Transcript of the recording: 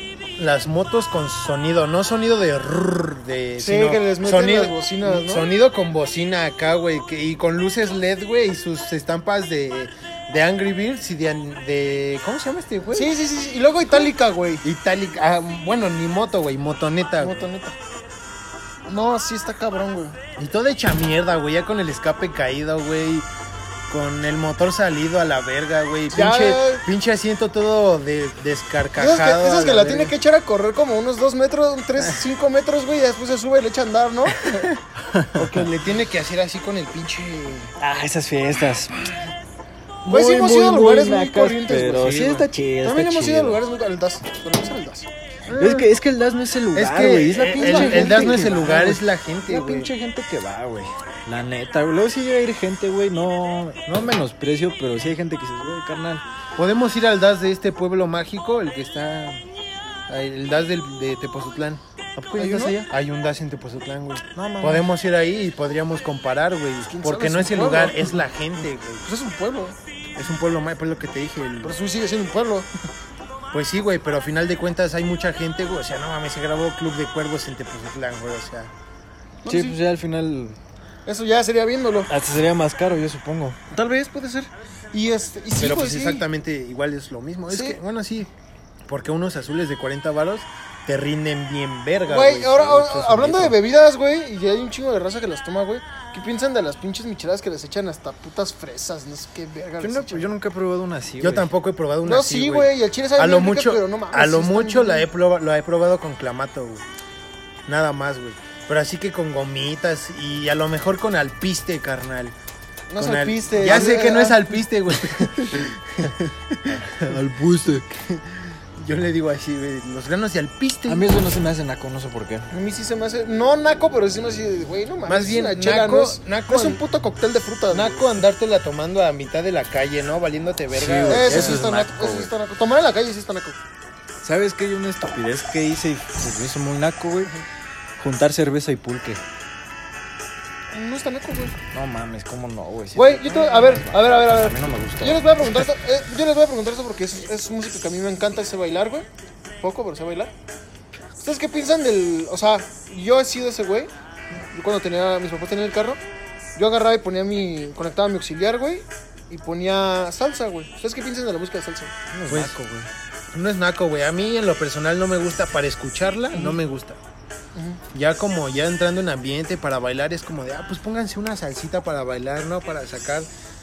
Las motos con sonido, no sonido de rrr, de Sí, que les meten las bocinas, ¿no? Sonido con bocina acá, güey, que- y con luces LED, güey, y sus estampas de, de Angry Birds y de, an- de ¿cómo se llama este güey? Sí, sí, sí, sí. Y luego Itálica, güey. Itálica, ah, bueno, ni moto, güey, motoneta. güey. Motoneta. No, sí está cabrón, güey. Y todo hecha mierda, güey, ya con el escape caído, güey. Con el motor salido a la verga, güey. Ya. Pinche, pinche asiento todo de, Esas descarcajado. que, esas a que la verga. tiene que echar a correr como unos 2 metros, 3, 5 metros, güey, y después se sube y le echa a andar, ¿no? O que le tiene que hacer así con el pinche. Ah, esas fiestas. Güey, sí hemos ido a lugares muy nacas, corrientes, güey. Pero Sí, sí, güey. está chido. También está hemos ido a chido. lugares muy al DAS. Conocemos el DAS. Es que, es que el DAS no es el lugar, Es que güey. Es la el- pinche Eh, el, gente el DAS no que es el va, lugar, güey. es la gente, La güey. pinche gente que va, güey. La neta, güey. Luego sí llega a ir gente, güey. No, no menosprecio, pero sí hay gente que se güey, carnal. Podemos ir al DAS de este pueblo mágico, el que está. ahí, El DAS del- de Tepozotlán. ¿A poco ya ¿Hay estás uno? allá? Hay un DAS en Tepozotlán, güey. No, mames. Podemos ir ahí y podríamos comparar, güey. quién sabe, Porque es no un es el pueblo. lugar, es la gente, güey. Pues es un pueblo. Es un pueblo mágico, es lo que te dije. el- Pero sí sigue siendo un pueblo. Pues sí, güey, pero a final de cuentas hay mucha gente, güey. O sea, no mames, se grabó Club de Cuervos en Tepozotlán, güey. O sea, No, Sí, sí. pues ya al final Eso ya sería viéndolo. hasta sería más caro, yo supongo. Tal vez puede ser. Y este. Y sí, pero güey, pues sí. exactamente igual es lo mismo. Es Sí. que, bueno, sí, porque unos azules de 40 varos te rinden bien verga, Güey, ahora, Sí, ahora, eso es un hablando de hecho. bebidas, güey, y ya hay un chingo de raza que las toma, güey. ¿Qué piensan de las pinches micheladas que les echan hasta putas fresas? No sé qué verga. Yo, les no- echan? yo nunca he probado una así. Yo güey. tampoco he probado una No, así, sí, güey, y el chile sabe A lo bien rica, mucho, pero no mames, a lo sí están mucho bien- la he probado, la he probado con clamato, güey. Nada más, güey. Pero así que con gomitas y a lo mejor con alpiste, carnal. No Con al- salpiste. Ya sé que no es alpiste, güey. Al buste. Yo le digo así, güey, los granos de alpiste. A mí eso no se me hace naco, no sé por qué. A mí sí se me hace. No, naco, pero sí me hace. Güey, no mames. Más es bien, una chela, naco- no es, naco no es al- un puto cóctel de frutas. güey. Naco andártela tomando a mitad de la calle, ¿no? Valiéndote verga. güey. Eso, Eso sí es está naco. naco, Eso sí güey. está naco. Tomar en la calle sí está naco. ¿Sabes qué? Hay una estupidez que hice y se me hizo muy naco, güey. Juntar cerveza y pulque. No está naco, güey. No mames, ¿cómo no, güey? Si- Güey, yo te. A ver, a ver, a ver, a A ver. mí no me gusta. Yo les voy a preguntar esto, eh, yo les voy a preguntar esto porque es, es música que a mí me encanta y sé bailar, güey. Poco, pero sé bailar. ¿Ustedes qué piensan del.? O sea, yo he sido ese güey. Yo cuando tenía. Mis papás tenían el carro. Yo agarraba y ponía mi. Conectaba mi auxiliar, güey. Y ponía salsa, güey. ¿Ustedes qué piensan de la música de salsa? No es naco, güey. No es naco, güey. A mí en lo personal no me gusta. Para escucharla, no me gusta. Ya como ya entrando en ambiente para bailar es como de, ah, pues pónganse una salsita para bailar, ¿no? Para sacar